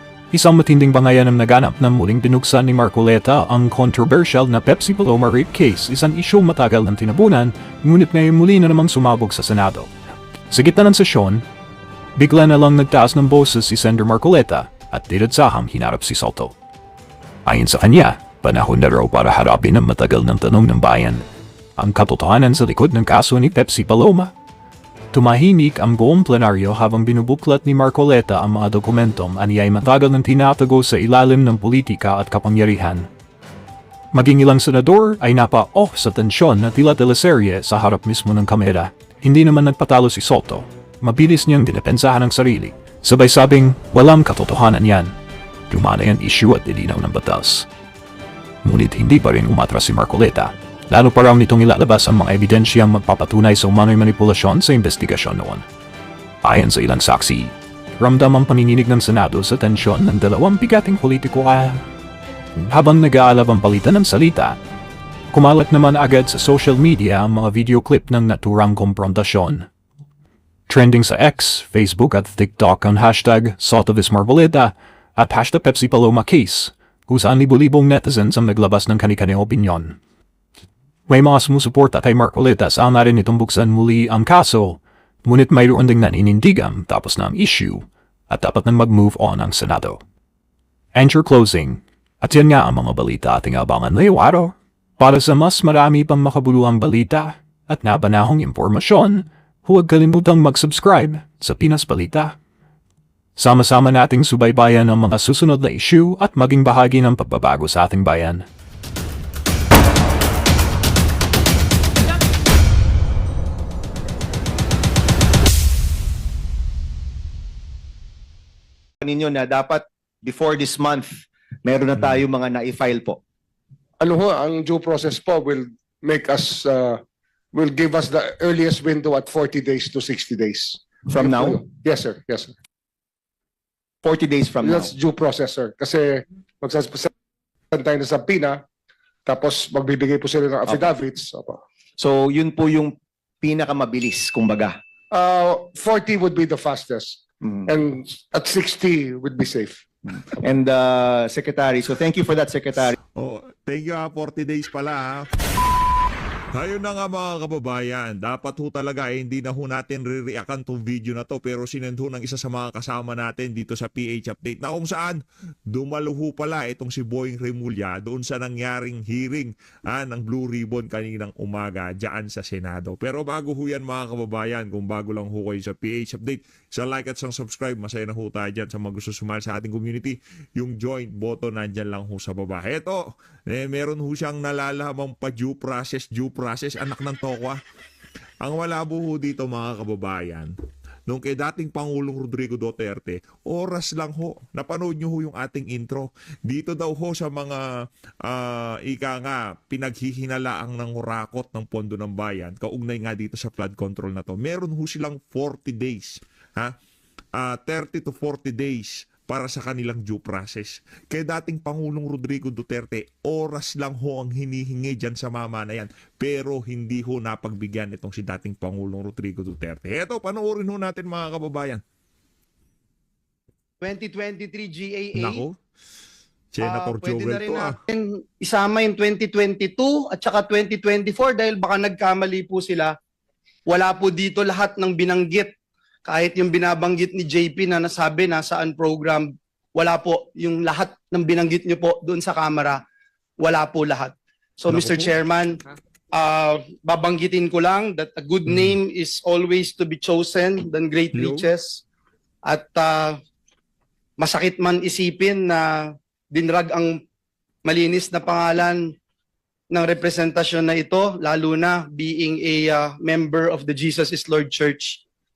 Isang matinding bangayan ang naganap na muling binuksan ni Marcoleta ang controversial na Pepsi Paloma rape case, isang isyong matagal ng tinabunan, ngunit ngayon muli na namang sumabog sa Senado. Sa gitna ng sesyon, bigla na lang nagtaas ng boses si Senator Marcoleta at diradsahang hinarap si Soto. Ayon sa kanya, panahon na raw para harapin ang matagal ng tanong ng bayan. Ang katotohanan sa likod ng kaso ni Pepsi Paloma. Tumahimik ang buong plenaryo habang binubuklat ni Marcoleta ang mga dokumentong aniyay matagal ng tinatago sa ilalim ng politika at kapangyarihan. Maging ilang senador ay napa-off sa tensyon na tila teleserye sa harap mismo ng kamera. Hindi naman nagpatalo si Soto. Mabilis niyang dinepensahan ang sarili. Sabay sabing, walang katotohanan yan. Lumanay ang issue at dilinaw ng batas. Ngunit hindi pa rin umatras si Marcoleta. Lalo pa raw nitong ilalabas ang mga ebidensyang magpapatunay sa umano'y manipulasyon sa investigasyon noon. Ayon sa ilang saksi, ramdam ang panininig ng Senado sa tensyon ng dalawang bigating politiko ah. Habang nag-aalab ang palitan ng salita, kumalat naman agad sa social media ang mga video clip ng naturang komprontasyon. Trending sa X, Facebook at TikTok ang hashtag Sotovis Marboleta at hashtag Pepsi Paloma Case, kung saan libo-libong netizens ang naglabas ng kani-kanilang opinyon. May mga sumusuporta kay Marcoleta sa na rin itong buksan muli ang kaso, ngunit mayroon ding naninindigam tapos na ang issue at dapat nang mag-move on ang Senado. Enter closing. At yan nga ang mga balita ating abangan ngayong araw. Para sa mas marami pang makabuluhang balita at nabanahong impormasyon, huwag kalimutang mag-subscribe sa Pinas Balita. Sama-sama nating subaybayan ang mga susunod na issue at maging bahagi ng pagbabago sa ating bayan. ninyo na dapat before this month, meron na tayo mga na-file po. ano ho, ang due process po will make us, uh, will give us the earliest window at 40 days to 60 days. From now? Yes, sir. Yes, sir. 40 days from now. That's due process, sir. Kasi magsasasan tayo ng subpoena, tapos magbibigay po sila ng affidavits. Opo. So, yun po yung pinakamabilis, kumbaga. Uh, 40 would be the fastest, Mm. and at 60 would be safe. And uh, Secretary, so thank you for that, Secretary. Oh, thank you ha, 40 days pala ha. Ayun na nga mga kababayan, dapat ho talaga eh, hindi na ho natin re-reactan tong video na to pero sinend ho ng isa sa mga kasama natin dito sa PH Update na kung saan dumalo pala itong si Boying Remulla doon sa nangyaring hearing ah, ng Blue Ribbon kaninang umaga dyan sa Senado. Pero bago ho yan mga kababayan, kung bago lang ho kayo sa PH Update, sa like at sa subscribe, masaya na ho tayo dyan sa mga gusto sumali sa ating community. Yung join button nandyan lang ho sa baba. Eto, eh, meron ho siyang nalalamang pa due process, due process, anak ng tokwa. Ang malabo ho dito mga kababayan, nung kay dating Pangulong Rodrigo Duterte, oras lang ho. Napanood nyo ho yung ating intro. Dito daw ho sa mga ah, ika nga, pinaghihinalaang ng rakot ng pondo ng bayan, kaugnay nga dito sa flood control na to. Meron ho silang 40 days. Ha? Ah, 30 to 40 days para sa kanilang due process. Kay dating Pangulong Rodrigo Duterte, oras lang ho ang hinihingi dyan sa mama na yan. Pero hindi ho napagbigyan itong si dating Pangulong Rodrigo Duterte. Eto, panoorin ho natin mga kababayan. 2023 GAA. Nako, Senator pwede Joel na rin to ah. isama yung 2022 at saka 2024 dahil baka nagkamali po sila. Wala po dito lahat ng binanggit. Kahit yung binabanggit ni JP na nasabi nasaan program, wala po yung lahat ng binanggit nyo po doon sa camera. Wala po lahat. So Naku Mr. po. Chairman, uh, babanggitin ko lang that a good Hmm. name is always to be chosen than great Yo. riches. At uh, masakit man isipin na dinrag ang malinis na pangalan ng representasyon na ito, lalo na being a uh, member of the Jesus is Lord Church.